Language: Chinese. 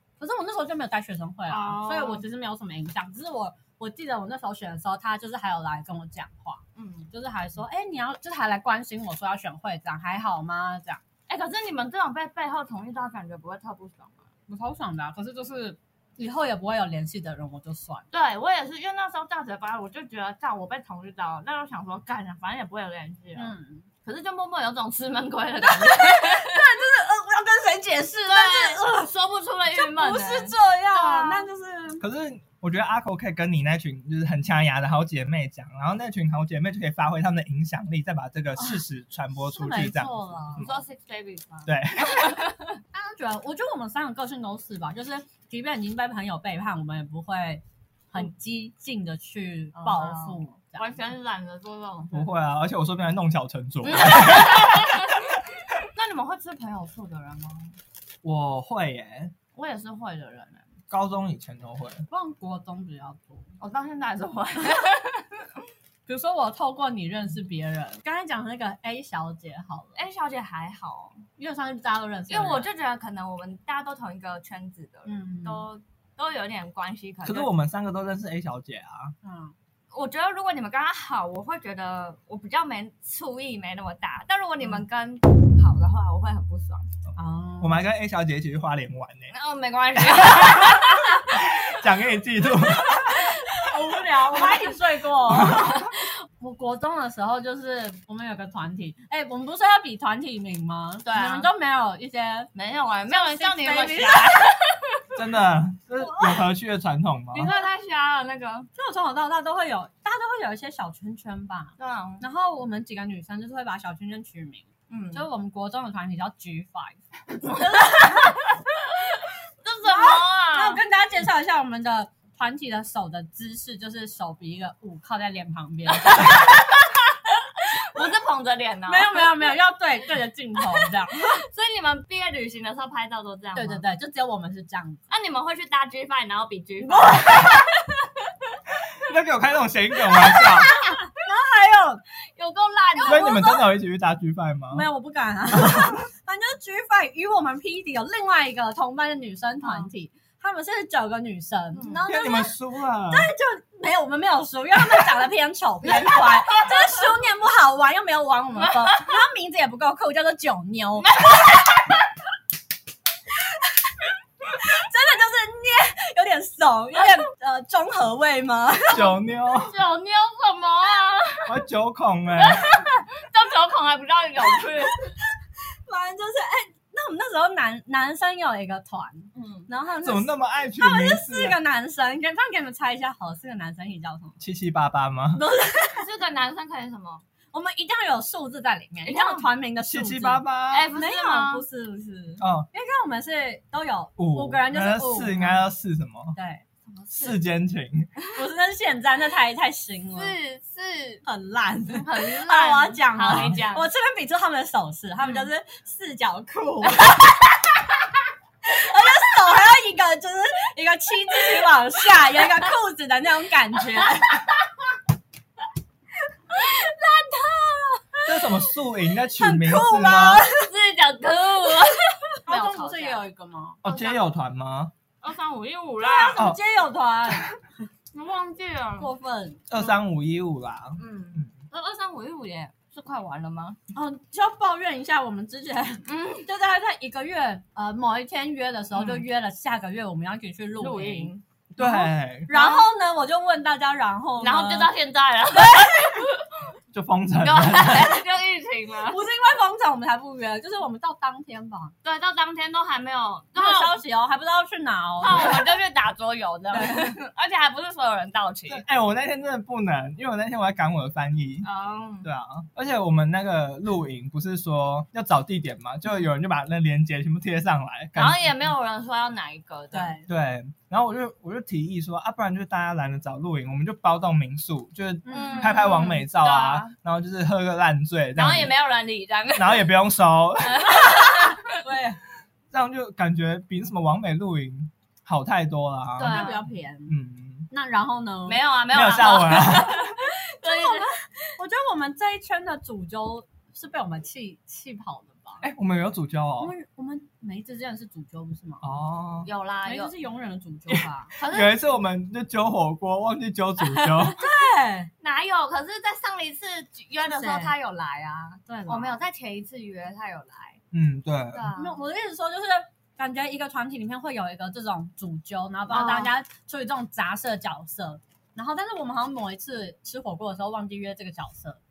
可是我那时候就没有带学生会啊哦所以我其实没有什么影响。只是我我记得我那时候选的时候，他就是还有来跟我讲话，嗯，就是还说，哎、你要就是还来关心我说要选会长，还好吗？这样哎，可是你们这种被背后同意到，感觉不会特不爽吗？我超爽的啊、可是就是以后也不会有联系的人，我就算了。对我也是，因为那时候大嘴巴，我就觉得，照我被同意到，那时候想说，干，反正也不会有联系了。嗯，可是就默默有种吃闷亏的感觉，呃我要跟谁解释？ 对，啊说不出的郁闷、欸。不是这对啊样，那就是可是我觉得阿口可以跟你那群就是很掐牙的好姐妹讲，然后那群好姐妹就可以发挥她们的影响力，再把这个事实传播是出没去，这样错了。你说 Six Babies 啊吗？对。大家觉得，我觉得我们三个个性都是吧，就是即便已经被朋友背叛，我们也不会很激进的去报复。这样完全懒得做这种不事。会啊，而且我说不定还弄巧成 拙。那你们会吃朋友醋的人吗？我会耶，我也是会的人、欸，高中以前都会。放国中比较多。我到现在还是会。比如说，我透过你认识别人，刚才讲的那个 A 小姐好了， A 小姐还好，因为上次大家都认识 的因人，为我就觉得可能我们大家都同一个圈子的人，嗯都都有点关系。可能可是我们三个都认识 A 小姐啊，嗯我觉得如果你们跟她好，我会觉得我比较没醋意没那么大。但如果你们跟好的话，我会很不爽。哦，我们还跟 A 小姐一起去花莲玩呢、那、哦、没关系，讲给你嫉妒。好无聊，我们还一起睡过。 我国中的时候，就是我们有个团体，哎、我们不是要比团体名吗？对啊你们都没有一些，没有啊，没有人叫你们 Baby 瞎， 真的，这是有和煦的传统吗？你说太瞎了那个。就我从小到大都会有，大家都会有一些小圈圈吧。对啊，然后我们几个女生就是会把小圈圈取名，嗯，就是我们国中的团体叫 G 这 Five。什么那啊 我？跟大家介绍一下我们的团体的手的姿势，就是手比一个五靠在脸旁 边，不是捧着脸呢、没有没有没有，要对对着镜头这样。所以你们毕业旅行的时候拍照都这样吗 对对。对，就只有我们是这样子。那、你们会去搭 G Five 然后比 G Five？你在给我开那种谐音梗玩 笑，还哎有有够烂所以的，你们真的有一起去搭 G 饭吗？没有，我不敢啊。 反正 G Five 与我们 P D 有另外一个同班的女生团体，她们是九个女生，嗯然后嗯因为就你是们输了。没有我们没有输，因为她们长得偏丑偏乖， 就是书念不好玩，又没有玩我们 风，然后名字也不够酷，叫做九妞。真的就是捏有点怂，有点呃中和味吗？ 九九妞，妞什么啊？我九孔哎、欸，叫九孔还不叫有趣？反正就是哎、那我们那时候男男生有一个团， 嗯，然后他们是怎么那么爱取名字四啊、个男生，给他们给你们猜一下，好了，四个男生一起叫什么？七七八八吗？这个男生可以什么？我们一定要有数字在里面，一定要有团名的数七字。七八八。哎、不没是有，吗？啊不是不是，因哦，为看我们是都有五五个人就那是五，四，应该要四什么？对，什么世间情，不是那是现在那太太新了，是是很烂。很那 烂。哦我要讲好，了你讲。我这边比出他们的手势，他们嗯就是四角 裤，而且手还要一个就是一个七字形往下，有一个裤子的那种感觉。这是什么宿营在取很名酷字吗吗？是讲科舞，没有高吵中不是架也有一个吗？哦，街友团吗？二三五一五啦，什么街友团？我忘记了。过分。二三五一五啦。嗯，嗯，二二三五一五也是快完了吗？哦，就要抱怨一下，我们之前嗯，就大概在一个月，呃，某一天约的时候，嗯就约了下个月我们要一起去露营。，对，然后呢，我就问大家，然后呢然后就到现在 了，就封城了。就疫情了。不是因为封城我们才不约，就是我们到当天吧， 对，到当天都还没有，没然有后消息哦，还不知道去哪哦。那我们就去打桌游这样， 而且还不是所有人到齐。哎、我那天真的不能，因为我那天我在赶我的翻译。嗯，对啊，而且我们那个露营不是说要找地点嘛，就有人就把那链接全部贴上来，感然后也没有人说要哪一个对的。，对，然后我就我就提议说啊，不然就是大家懒得找露营，我们就包栋民宿，就是嗯拍拍完美照啊，嗯然后就是喝个烂醉，这然样后子也没有人理，这样然后也不用收，嗯对，这样就感觉比什么完美露营好太多了、啊。对啊那比较便宜。嗯，那然后呢？没有啊，没有没有人下文、说， 啊，对对对 我觉得我们这一圈的主揪是被我们气气跑的吧？哎、我们有主教我嗯哦，们我们梅子之前是主揪不是吗？哦。有啦梅有子，是永远的主揪吧？可是有一次我们就揪火锅，忘记揪主揪， 对哪有？可是，在上一次约的时候谁他有来啊，对啦，我没有在前一次约他有来，嗯，对，对啊没有，我的意思说就是。感觉一个团体里面会有一个这种主揪，然后帮哦大家处理这种杂色角色。然后，但是我们好像某一次吃火锅的时候忘记约这个角色，